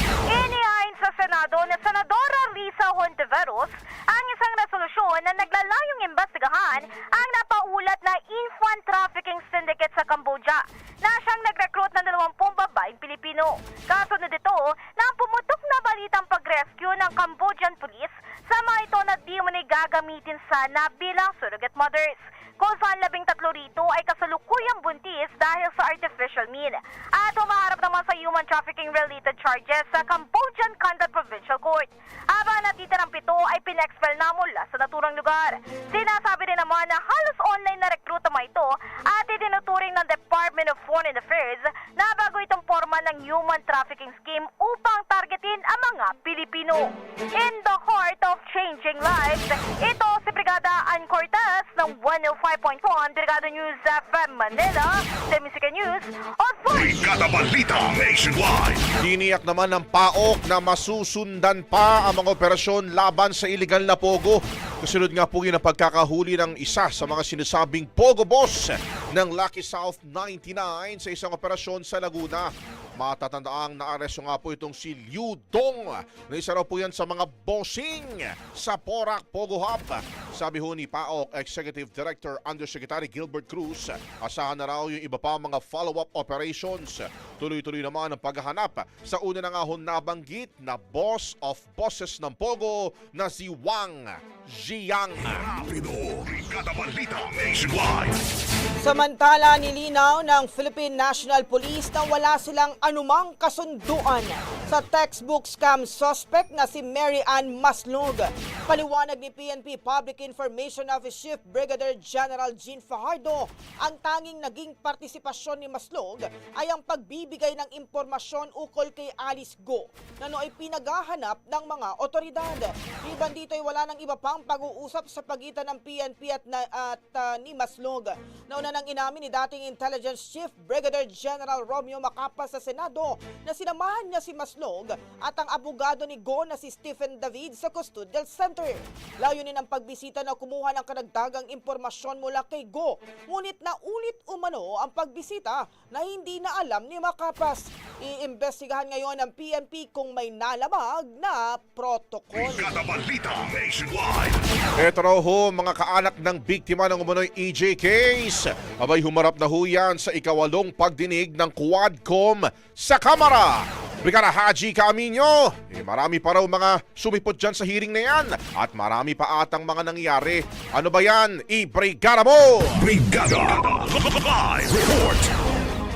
Inihain sa Senado ni Senadora Risa Hontiveros ang isang resolusyon na naglalayong imbestigahan ang napaulat na infant trafficking syndicate sa Cambodia na siyang nag-recruit ng 20 babaeng Pilipino. Kasunod ito na pumutok na balitang pag-rescue ng Cambodian police sa mga ito na di mo gagamitin sana bilang surrogate mothers kung saan labing tatlo rito ay kasalukuyang buntis dahil sa artificial mean. At humaharap naman sa human trafficking related charges sa Cambodian Kanda Provincial Court. Habang natitirang pito ay pinexpel na mula sa naturang lugar. Sinasabi rin naman na halos online na rekrutama ito at itinuturing ng Department of Foreign Affairs na bago itong forma ng human trafficking scheme upang targetin ang mga Pilipino. In the heart of changing lives, ito si Brigada Ann Cortez ng 105.1 Brigada News FM Manila, The Music News Authority. Brigada Balita Nationwide. Tiniyak naman ng PAOK na masusundan pa ang mga operasyon laban sa iligal na pogo. Kasunod nga po yun ang pagkakahuli ng isa sa mga sinasabing pogo boss ng Lucky South 99 sa isang operasyon sa Laguna. Matatandaang naaresto nga po itong si Liu Dong na isa raw po yan sa mga bossing sa Porac Pogo Hub. Sabi ho ni PAOK Executive Director Undersecretary Gilbert Cruz, asahan na raw yung iba pa mga follow-up operations. Tuloy-tuloy naman ang paghahanap sa una na nga ho nabanggit na boss of bosses ng Pogo na si Wang Jiang. Rapido. Brigada Balita Nationwide. Samantala, nilinaw ng Philippine National Police na wala silang anumang kasunduan sa textbook scam suspect na si Mary Ann Maslog. Paliwanag ni PNP Public Information Office Chief Brigadier General Jean Fajardo, ang tanging naging partisipasyon ni Maslog ay ang pagbibigay ng impormasyon ukol kay Alice Go na nooy pinaghahanap ng mga otoridad. Liban dito ay wala nang iba pang pag-uusap sa pagitan ng PNP at, na, at ah, ni Maslog. Nauna nang inamin ni dating Intelligence Chief Brigadier General Romeo Macapa sa Senado na sinamahan niya si Maslog at ang abogado ni Go na si Stephen David sa Custodial Center. Layunin ang pagbisita na kumuha ng karagdagang impormasyon mula kay Go. Ngunit naulit umano ang pagbisita na hindi na alam ni Macapas. Iimbestigahan ngayon ng PNP kung may nalamag na protokol. Ito raw ho, mga kaanak ng biktima ng umano'y EJ case. Abay humarap na ho yan sa ikawalong pagdinig ng Quadcom sa Kamara. Brigada Haji Camino, eh, marami pa raw mga sumipot dyan sa hearing na yan at marami pa atang mga nangyari. Ano ba yan? I-brigada mo! Brigada Live Report.